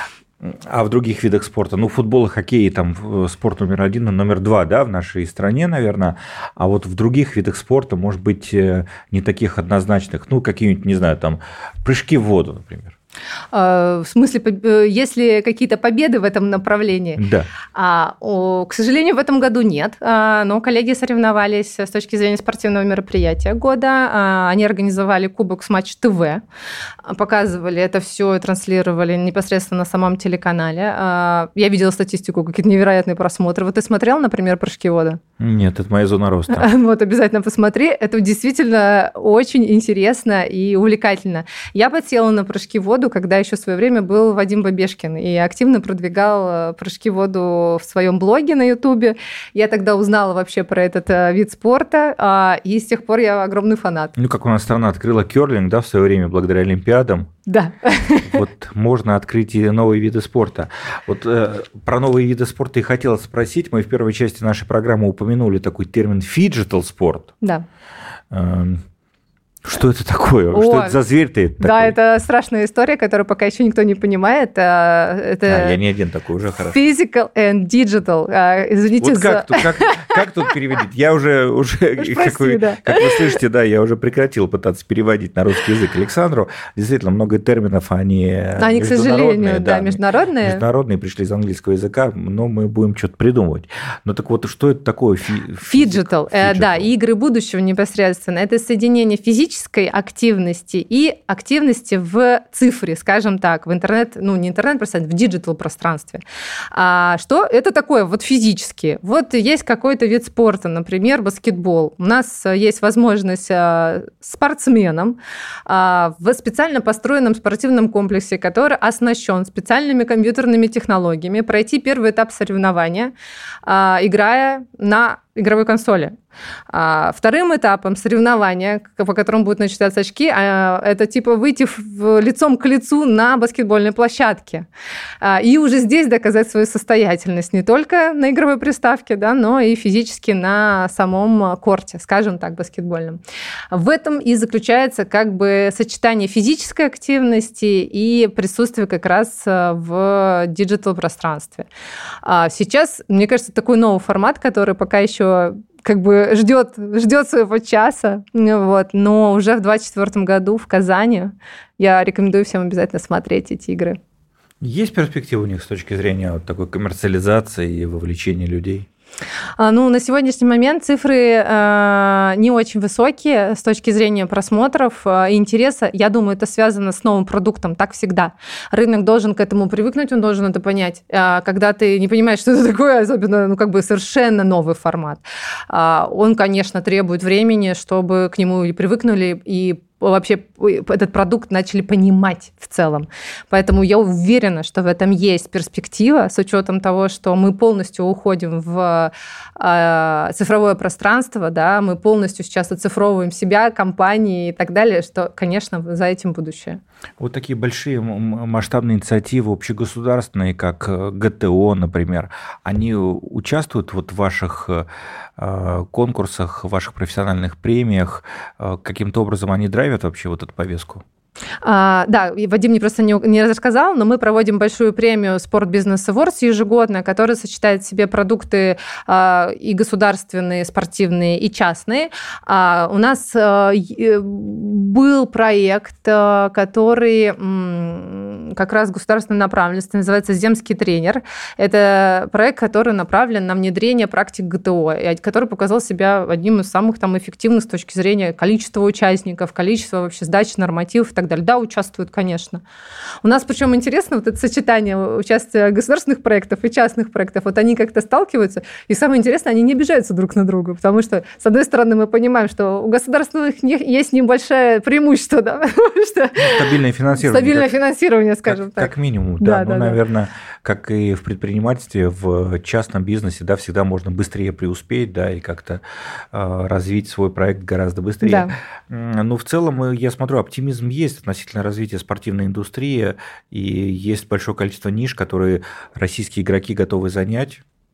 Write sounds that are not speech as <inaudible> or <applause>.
А в других видах спорта? Ну, футбол и хоккей, там спорт номер один и номер два, да, в нашей стране, наверное. А вот в других видах спорта, может быть, э, не таких однозначных, ну, какие-нибудь, не знаю, там, прыжки в воду, например. А, в смысле, э, если какие-то победы в этом направлении? Да. А, о, к сожалению, в этом году нет. А, но коллеги соревновались с точки зрения спортивного мероприятия года. А, они организовали Кубок с Матч ТВ, показывали это все и транслировали непосредственно на самом телеканале. А, я видела статистику, какие-то невероятные просмотры. Вот ты смотрел, например, прыжки вода? Нет, это моя зона роста. <laughs> Вот, обязательно посмотри. Это действительно очень интересно и увлекательно. Я подсела на прыжки в воду, когда еще в свое время был Вадим Бабешкин и активно продвигал э, прыжки в воду в своем блоге на Ютубе. Я тогда узнала вообще про этот э, вид спорта, а, и с тех пор я огромный фанат. Ну, как у нас страна открыла керлинг, да, в свое время, благодаря Олимпиадам. Да. <laughs> Вот можно открыть и новые виды спорта. Вот э, про новые виды спорта и хотела спросить. Мы в первой части нашей программы упомянули такой термин «фиджитал спорт». Да. Эм, что это такое? О, что это за зверь ты? Да, такой? это страшная история, которую пока еще никто не понимает. А, это а, я не один такой, уже хорошо. Physical and digital. А, извините вот за... Как, тут, как, как тут переводить? Я уже, уже прости, как, вы, да. как вы слышите, да, я уже прекратил пытаться переводить на русский язык Александру. Действительно, много терминов, они Они, к сожалению, да, международные. Международные пришли из английского языка, но мы будем что-то придумывать. Но так вот, что это такое? Фиджитал, э, да, игры будущего непосредственно. Это соединение физической активности и активности в цифре, скажем так, в интернет, ну не интернет пространстве, в диджитал пространстве. А что это такое вот физически? Вот есть какой-то вид спорта, например, баскетбол. У нас есть возможность а, спортсменам а, в специально построенном спортивном комплексе, который оснащен специальными компьютерными технологиями, пройти первый этап соревнования, играя на игровой консоли. А вторым этапом соревнования, по которому будут начисляться очки, а, это типа выйти в, лицом к лицу на баскетбольной площадке. А, и уже здесь доказать свою состоятельность не только на игровой приставке, да, но и физически на самом корте, скажем так, баскетбольном. В этом и заключается как бы сочетание физической активности и присутствия как раз э, в диджитал-пространстве. А сейчас, мне кажется, такой новый формат, который пока еще как бы ждет, ждет своего часа, вот, но уже в 2024 году в Казани я рекомендую всем обязательно смотреть эти игры. Есть перспективы у них с точки зрения вот такой коммерциализации и вовлечения людей? А, ну, на сегодняшний момент цифры э, не очень высокие с точки зрения просмотров э, и интереса. Я думаю, это связано с новым продуктом, так всегда. Рынок должен к этому привыкнуть, он должен это понять. Э, когда ты не понимаешь, что это такое, особенно, ну, как бы совершенно новый формат, э, он, конечно, требует времени, чтобы к нему и привыкнули, и вообще этот продукт начали понимать в целом. Поэтому я уверена, что в этом есть перспектива, с учетом того, что мы полностью уходим в э, цифровое пространство, да, мы полностью сейчас оцифровываем себя, компании и так далее, что, конечно, за этим будущее. Вот такие большие масштабные инициативы общегосударственные, как э, ГТО, например, они участвуют вот в ваших э, конкурсах, в ваших профессиональных премиях, э, каким-то образом они драйвят вообще вот эту повестку? А, да, Вадим мне просто не, не рассказал, но мы проводим большую премию Sport Business Awards ежегодно, которая сочетает в себе продукты а, и государственные, спортивные, и частные. А, у нас а, был проект, а, который м, как раз государственной направленности, называется «Земский тренер». Это проект, который направлен на внедрение практик ГТО, который показал себя одним из самых там, эффективных с точки зрения количества участников, количества вообще сдачи нормативов и так так далее. Да, участвуют, конечно. У нас причем интересно вот это сочетание участия государственных проектов и частных проектов. Вот они как-то сталкиваются, и самое интересное, они не обижаются друг на друга, потому что, с одной стороны, мы понимаем, что у государственных есть небольшое преимущество, да, <laughs> что... Стабильное финансирование. Стабильное финансирование, скажем как, так. Как минимум, да. да ну, да, наверное, да. как и в предпринимательстве, в частном бизнесе, да, всегда можно быстрее преуспеть, да, и как-то э, развить свой проект гораздо быстрее. Да. Ну, в целом, э, я смотрю, оптимизм есть, есть относительно развития спортивной индустрии, и есть большое количество ниш, которые российские игроки готовы занять.